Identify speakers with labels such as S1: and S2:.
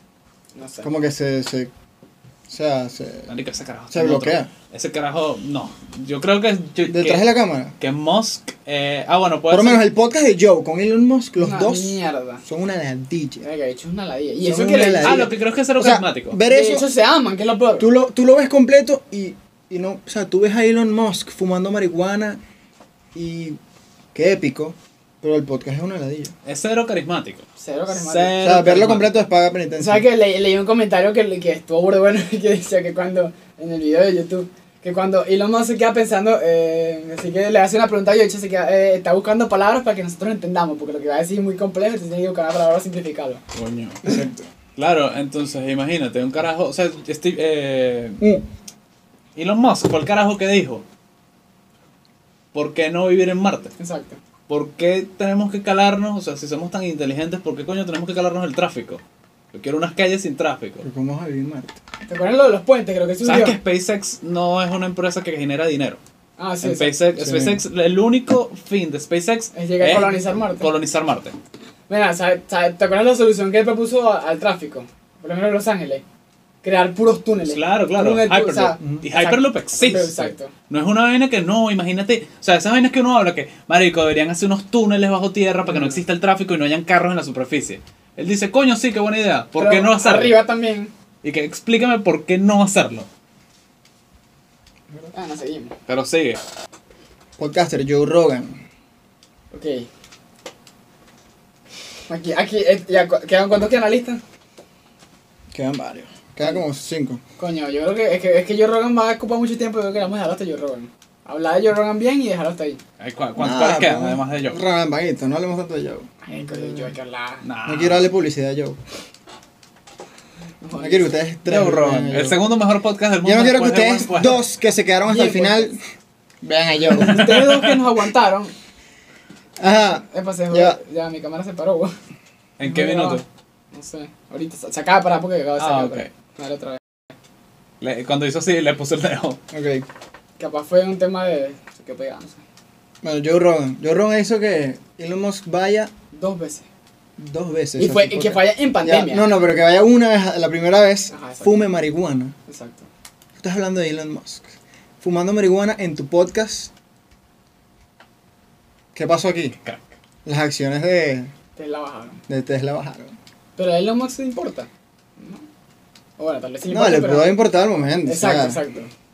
S1: No sé.
S2: como que se. se o sea, se.
S3: Marico, ese carajo. está
S2: Se
S3: en otro.
S2: bloquea.
S3: Ese carajo, no. Yo creo que. yo- que,
S2: Detrás de la cámara.
S3: que Musk. eh, ah, bueno, puede
S2: Por lo
S3: ser-
S2: menos el podcast de Joe con Elon Musk, los
S1: Una
S2: dos
S1: Mierda.
S2: son una ladilla.
S1: Verga, de hecho es una ladilla. Y
S2: Son
S1: eso que
S2: una
S1: le-
S2: ladilla.
S3: Ah, lo que creo es que es lo
S2: O sea,
S3: carismático.
S2: ver
S1: de
S2: eso-
S1: hecho se aman, que es lo peor.
S2: Tú lo, tú lo ves completo y, y no. O sea, tú ves a Elon Musk fumando marihuana y. Qué épico. Pero el podcast es una ladilla.
S3: Es cero carismático.
S1: Cero carismático.
S2: O
S3: Cero
S2: sea, verlo
S3: carismático.
S2: completo es paga
S1: O
S2: penitencia.
S1: sea, que le, leí un comentario que, que estuvo burdo bueno que decía que cuando, en el video de YouTube, que cuando Elon Musk se queda pensando, eh, así que le hace una pregunta y hecho se queda, eh, está buscando palabras para que nosotros entendamos, porque lo que va a decir es muy complejo, entonces tiene que buscar una palabra para simplificarlo.
S3: Coño. Claro, entonces imagínate, un carajo. O sea, Steve, eh,
S2: Mm.
S3: Elon Musk fue el carajo que dijo. ¿Por qué no vivir en Marte?
S1: Exacto.
S3: ¿Por qué tenemos que calarnos? O sea, si somos tan inteligentes, ¿por qué coño tenemos que calarnos el tráfico? Yo quiero unas calles sin tráfico.
S2: Pero ¿cómo vas a vivir en Marte?
S1: ¿Te acuerdas lo de los puentes? Creo que se
S3: ¿Sabes
S1: hundió.
S3: que SpaceX no es una empresa que genera dinero?
S1: Ah, sí.
S3: En
S1: sí.
S3: SpaceX,
S2: Sí.
S3: SpaceX, el único fin de SpaceX
S1: Es llegar a colonizar Marte.
S3: colonizar Marte.
S1: Mira, ¿sabes- sabes- ¿te acuerdas la solución que él propuso a- al tráfico? Por lo menos en Los Ángeles. Crear puros túneles.
S3: Claro, claro.
S1: Túnel, tú-
S3: Hyperloop.
S1: o sea,
S3: y Hyperloop existe.
S1: Exacto.
S3: No es una vaina que no, imagínate. O sea, esas vainas que uno habla que, marico, deberían hacer unos túneles bajo tierra para que no
S1: Mm.
S3: exista el tráfico y no hayan carros en la superficie. Él dice, coño, sí, qué buena idea. ¿Por qué
S1: Pero
S3: no hacerlo?
S1: Arriba también.
S3: Y que explícame por qué no hacerlo.
S1: Ah, no, seguimos.
S3: Pero sigue.
S2: Podcaster Joe Rogan.
S1: Ok. Aquí, aquí, eh, ya, cu- ¿quedan cuántos quedan en la lista?
S2: Quedan varios. Quedan como cinco.
S1: Coño, yo creo que es que, es que Joe Rogan va a ocupar mucho tiempo. Yo creo que vamos a dejarlo hasta Joe Rogan. Hablar de Joe Rogan bien y dejarlo hasta ahí.
S3: Ay, ¿cu- ¿Cuántos
S2: Nada,
S3: quedan
S2: no.
S3: además de yo?
S2: Rogan, vaguito, no hablemos tanto de Joe.
S1: Ay, coño, yo hay que hablar.
S3: Nah.
S2: No quiero darle publicidad a Joe. No quiero que ustedes tres.
S3: Joe Rogan,
S2: vean a
S3: el
S2: Joe.
S3: segundo mejor podcast del mundo.
S2: Yo no quiero que
S3: después de
S2: ustedes
S3: One Podcast.
S2: dos que se quedaron hasta el
S3: pues.
S2: final vean a Joe.
S1: Ustedes dos que nos aguantaron.
S2: Ajá.
S1: Eh, pasé,
S2: Ya.
S1: ya, mi cámara se paró, güey.
S3: ¿En qué
S1: No,
S3: minuto?
S1: No sé. Ahorita se, se acaba de parar porque acaba de
S3: Ah,
S1: sacar.
S3: ok.
S1: pero- Dale otra vez.
S3: Le- cuando hizo así, le puse el dedo.
S2: Ok.
S1: Capaz fue un tema de. Se quedó pegado, no sé.
S2: Bueno, Joe Rogan. Joe Rogan hizo que Elon Musk vaya
S1: Dos veces.
S2: dos veces.
S1: Y fue
S2: así,
S1: y que
S2: porque-
S1: falla en
S2: Ya,
S1: pandemia.
S2: No, no, pero que vaya una vez, a- la primera vez,
S1: Ajá, exacto.
S2: fume marihuana.
S1: Exacto.
S2: Estás hablando de Elon Musk. Fumando marihuana en tu podcast. ¿Qué pasó aquí?
S3: Crack.
S2: Las acciones de,
S1: Te la bajaron.
S2: de Tesla bajaron.
S1: Pero a Elon Musk le importa. ¿No? O bueno, tal vez sí le
S2: No,
S1: importa,
S2: le
S1: pero-
S2: pudo importar al momento. o
S1: Exacto,
S2: sea,
S1: exacto.